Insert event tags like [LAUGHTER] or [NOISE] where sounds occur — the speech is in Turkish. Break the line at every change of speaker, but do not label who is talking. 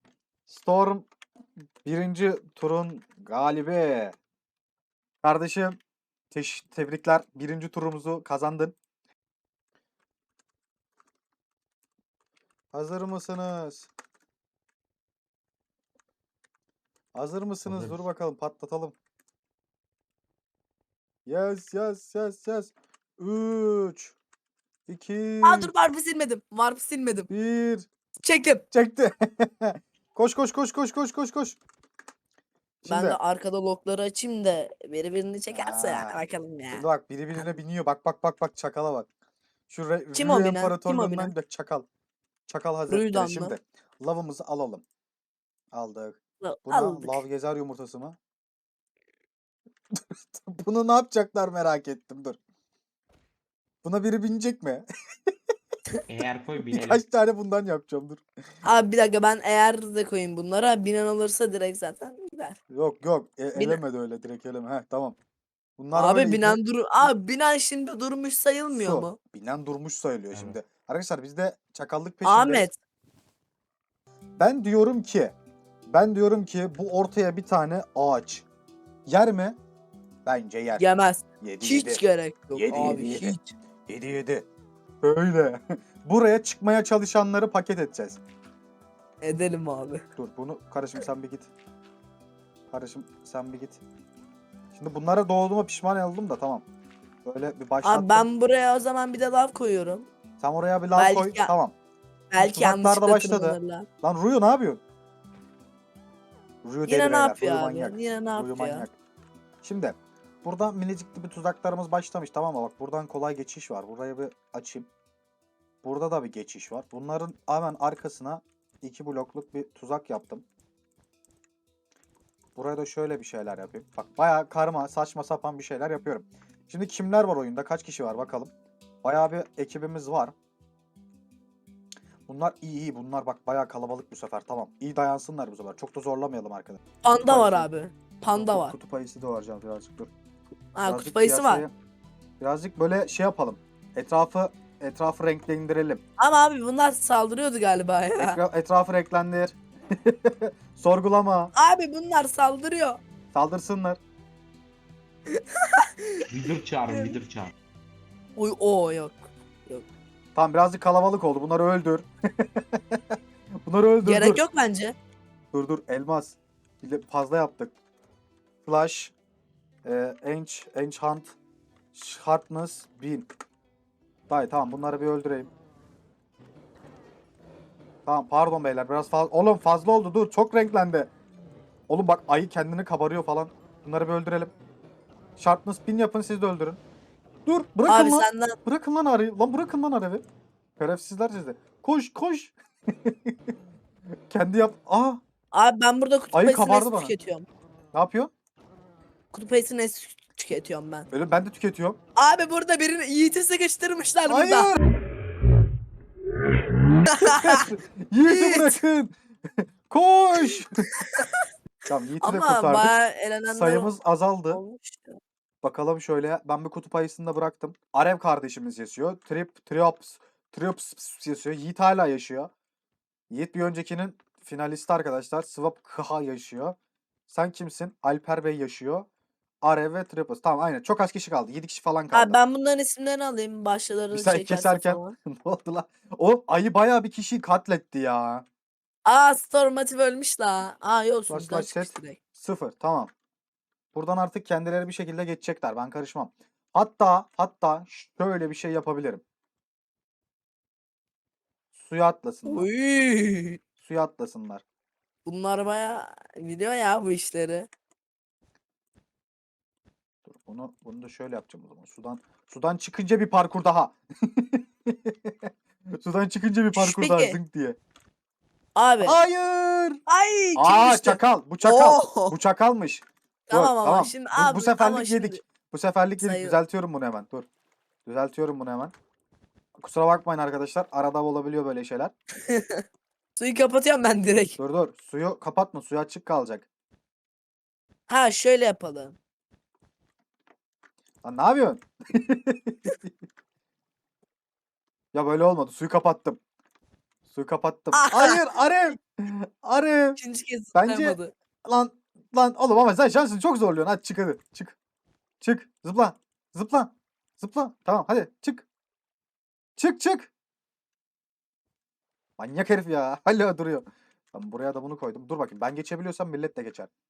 Storm birinci turun galibi. Kardeşim teş- tebrikler. Birinci turumuzu kazandın. Hazır mısınız? Hazır mısınız? Dur
Hazırız.
bakalım patlatalım. Yes yes yes yes. 3 2
Aa dur warp'ı silmedim. Warp'ı silmedim.
1
Çektim.
Çekti. [LAUGHS] koş koş koş koş koş koş koş.
Ben de arkada lokları açayım da birbirini çekerse yani [LAUGHS] bakalım ya.
Şimdi bak biri birine biniyor. Bak bak bak bak çakala bak. Şu Re
Kim o binen? Kim o
İmparatorluğundan
binen?
bir çakal. Çakal hazretleri
Rüydan mı?
şimdi. Lavımızı alalım. Aldık.
Al- Aldık.
lav gezer yumurtası mı? [LAUGHS] Bunu ne yapacaklar merak ettim dur. Buna biri binecek mi?
Eğer koy [LAUGHS] binelim.
Birkaç tane bundan yapacağım dur.
Abi bir dakika ben eğer de koyayım bunlara. Binen alırsa direkt zaten gider.
Yok yok e
Bine-
elemedi öyle direkt eleme. Heh tamam. Bunlar
Abi binen dur abi binen şimdi durmuş sayılmıyor
Su.
mu?
Binen durmuş sayılıyor
Evet.
şimdi. Arkadaşlar biz de çakallık peşindeyiz.
Ahmet
Ben diyorum ki ben diyorum ki bu ortaya bir tane ağaç yer mi? Bence yer.
Yemez.
Yedi
Hiç
yedi.
gerek yok
Yedi,
abi
yedi,
hiç.
Yedi yedi. Böyle. [LAUGHS] Buraya çıkmaya çalışanları paket edeceğiz.
Edelim abi.
Dur bunu karışım sen bir git. Karışım sen bir git. Şimdi bunlara doğduğuma pişman oldum da tamam. Böyle bir başlattım.
Abi ben buraya o zaman bir de lav koyuyorum.
Sen oraya bir lav
Belki
koy. Tamam.
Belki yanlışlıkla
başladı.
tırmanırlar.
Lan Ruyo ne yapıyorsun? Deli
Yine ne yapıyor abi?
manyak.
Yine ne yapıyor?
manyak. Şimdi burada minicik bir tuzaklarımız başlamış tamam mı? Bak buradan kolay geçiş var. Burayı bir açayım. Burada da bir geçiş var. Bunların hemen arkasına iki blokluk bir tuzak yaptım. Buraya da şöyle bir şeyler yapayım. Bak bayağı karma saçma sapan bir şeyler yapıyorum. Şimdi kimler var oyunda? Kaç kişi var bakalım. Bayağı bir ekibimiz var. Bunlar iyi iyi. Bunlar bak bayağı kalabalık bu sefer. Tamam. İyi dayansınlar bu sefer. Çok da zorlamayalım arkadaşlar.
Panda var
Ayısı.
abi. Panda var.
Kutup ayısı da var canım birazcık dur.
Ha
Birazcık
kutup ayısı var.
Birazcık böyle şey yapalım. Etrafı etrafı renklendirelim.
Ama abi bunlar saldırıyordu galiba ya.
Ekra- etrafı renklendir. [LAUGHS] Sorgulama.
Abi bunlar saldırıyor.
Saldırsınlar.
Dur çağırın bir dur çağır.
Oy o yok.
Tamam birazcık kalabalık oldu. Bunları öldür. [LAUGHS] Bunları öldür.
Gerek
dur.
yok bence.
Dur dur elmas. Fazla yaptık. Flash. E, ench, enchant. Sharpness 1000. Dayı tamam bunları bir öldüreyim. Tamam pardon beyler biraz fazla. Oğlum fazla oldu dur çok renklendi. Oğlum bak ayı kendini kabarıyor falan. Bunları bir öldürelim. Sharpness 1000 yapın siz de öldürün. Dur bırakın
Abi
lan.
senden
Bırakın lan arayı. Lan bırakın lan arayı. Şerefsizler sizde. Koş koş. [LAUGHS] Kendi yap. Aa
abi ben burada kutup
Ayı
ayısını
kabardı bana.
tüketiyorum.
ne yapıyor?
Kutup ayısını nesli tüketiyorum ben.
Öyle ben de tüketiyorum.
Abi burada birini Yiğit'i sıkıştırmışlar burada.
Hayır. [LAUGHS] Yiğit'i
Yiğit.
bırakın. Koş. [LAUGHS] tamam Yiğit'i de
Ama
kurtardık.
bayağı elenenler
Sayımız azaldı.
olmuştu.
Bakalım şöyle. Ben bir kutup ayısını da bıraktım. Arev kardeşimiz yaşıyor. Trip, Triops, Triops yaşıyor. Yiğit hala yaşıyor. Yiğit bir öncekinin finalisti arkadaşlar. Swap KH yaşıyor. Sen kimsin? Alper Bey yaşıyor. Arev ve Triops. Tamam aynen. Çok az kişi kaldı. 7 kişi falan kaldı.
Abi ben bunların isimlerini alayım. Başlarını
sen keserken [LAUGHS] ne oldu lan? O ayı bayağı bir kişiyi katletti ya.
Aa Stormatif ölmüş la. Aa yok çıkmış
set. Sıfır. Tamam. Buradan artık kendileri bir şekilde geçecekler. Ben karışmam. Hatta hatta şöyle bir şey yapabilirim. Suya atlasınlar.
Uy.
Suya atlasınlar.
Bunlar bayağı biliyor ya bu işleri.
Dur bunu bunu da şöyle yapacağım o zaman. Sudan sudan çıkınca bir parkur daha. [LAUGHS] sudan çıkınca bir parkur daha
Peki.
zınk diye.
Abi.
Hayır.
Ay kim
Aa
düştü?
çakal. Bu çakal.
Oo.
Bu çakalmış. Dur,
Tamam ama şimdi
Bu-
abi
bu seferlik
ama
yedik.
şimdi-
Bu seferlik yedik.
Sayı-
Düzeltiyorum bunu hemen. Dur. Düzeltiyorum bunu hemen. Kusura bakmayın arkadaşlar. Arada olabiliyor böyle şeyler. [LAUGHS]
Suyu kapatıyorum ben direkt.
Dur dur. Suyu kapatma. Suyu açık kalacak.
Ha şöyle yapalım.
Lan ne yapıyorsun? [LAUGHS] ya böyle olmadı. Suyu kapattım. Suyu kapattım. Hayır Arem. Arem.
İkinci kez
Bence-. Lan lan oğlum ama sen şansını çok zorluyorsun. Hadi çık hadi. Çık. Çık. Zıpla. Zıpla. Zıpla. Tamam hadi çık. Çık çık. Manyak herif ya. [LAUGHS] Hala duruyor. Ben buraya da bunu koydum. Dur bakayım. Ben geçebiliyorsam millet de geçer.